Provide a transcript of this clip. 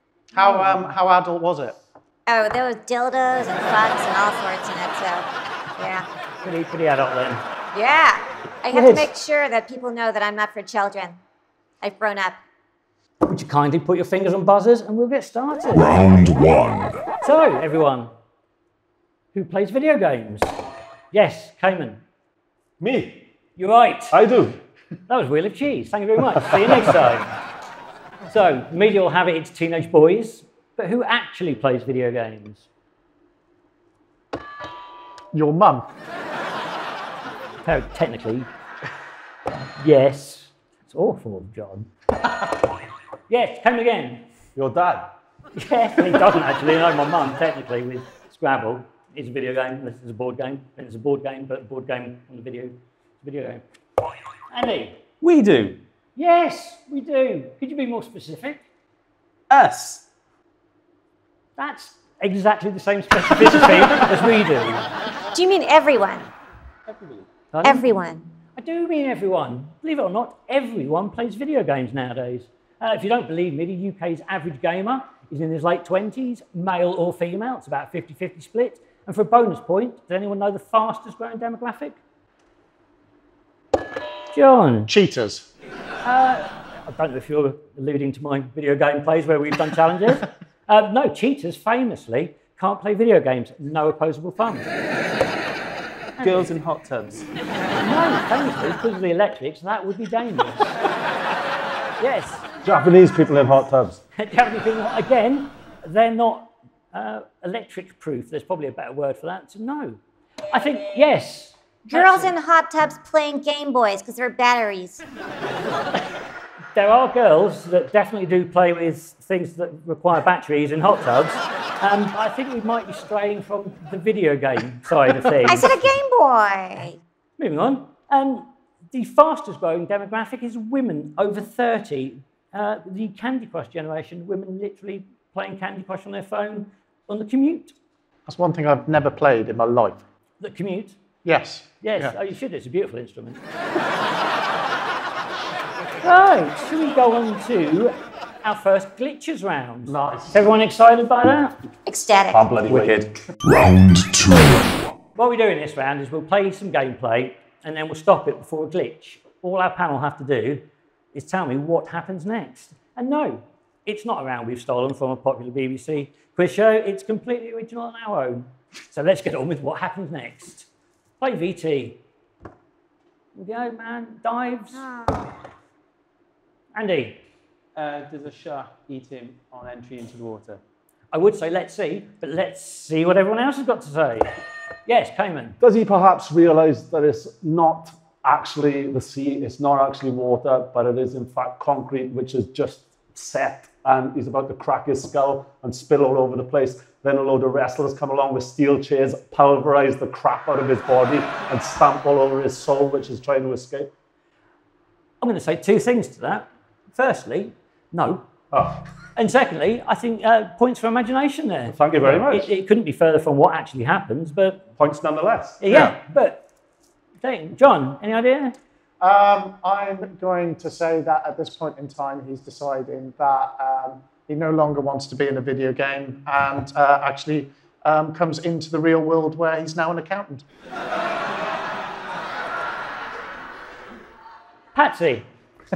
How, um, how adult was it? Oh, there was dildos and fucks and all sorts in it, so yeah. Pretty, pretty adult then. Yeah. I have Yes. to make sure that people know that I'm not for children. I've grown up. Would you kindly put your fingers on buzzers and we'll get started. Round one. So, everyone, who plays video games? Yes, Caiman. Me? You're right. I do. That was Wheel of Cheese. Thank you very much. See you next time. So, media will have it, it's teenage boys, but who actually plays video games? Your mum. Technically, yes. It's awful, John. yes, come again. Your dad. Yes, he doesn't actually know my mum, technically, with Scrabble. It's a video game, this is a board game. and It's a board game, but a board game on the video, video game. Andy? We do. Yes, we do. Could you be more specific? Us. That's exactly the same specificity as we do. Do you mean everyone? Pardon? Everyone. I do mean everyone. Believe it or not, everyone plays video games nowadays. Uh, if you don't believe me, the UK's average gamer is in his late 20s, male or female. It's about 50 50 split. And for a bonus point, does anyone know the fastest growing demographic? John. Cheaters. I don't know if you're alluding to my video game plays where we've done challenges. uh, no, cheaters famously can't play video games. No opposable thumbs. Girls in hot tubs. No, famously, because of the electrics, that would be dangerous. yes. Japanese people in hot tubs. Japanese people, again, they're not uh, electric proof. There's probably a better word for that. So no. I think, yes. Girls that's- in hot tubs playing Game Boys because they're batteries. There are girls that definitely do play with things that require batteries in hot tubs. Um, I think we might be straying from the video game side of things. I said a Game Boy. Moving on. Um, the fastest growing demographic is women over 30. Uh, the Candy Crush generation, women literally playing Candy Crush on their phone on the commute. That's one thing I've never played in my life. The commute? Yes. Yes, Yeah. oh, you should. It's a beautiful instrument. right, should we go on to our first glitches round? Nice. Is everyone excited by that? Ecstatic. I'm bloody Wicked. Round two. What we do in this round is we'll play some gameplay and then we'll stop it before a glitch. All our panel have to do is tell me what happens next. And no, it's not a round we've stolen from a popular BBC quiz show. It's completely original on our own. So let's get on with what happens next. Play VT. Here we go, man. Dives. Ah. Andy, Uh, there's a shark eat him on entry into the water. I would say let's see, but let's see what everyone else has got to say. Yes, Caiman. Does he perhaps realize that it's not actually the sea, it's not actually water, but it is in fact concrete, which is just set and he's about to crack his skull and spill all over the place. Then a load of wrestlers come along with steel chairs, pulverize the crap out of his body, and stamp all over his soul, which is trying to escape. I'm going to say two things to that. Firstly, no. Oh, And secondly, I think uh, points for imagination there. thank you very much. It, it couldn't be further from what actually happens, but Points nonetheless. yeah, but thank- John, any idea? Um, I'm going to say that at this point in time, he's deciding that um, he no longer wants to be in a video game and uh, actually um, comes into the real world where he's now an accountant. Patsy.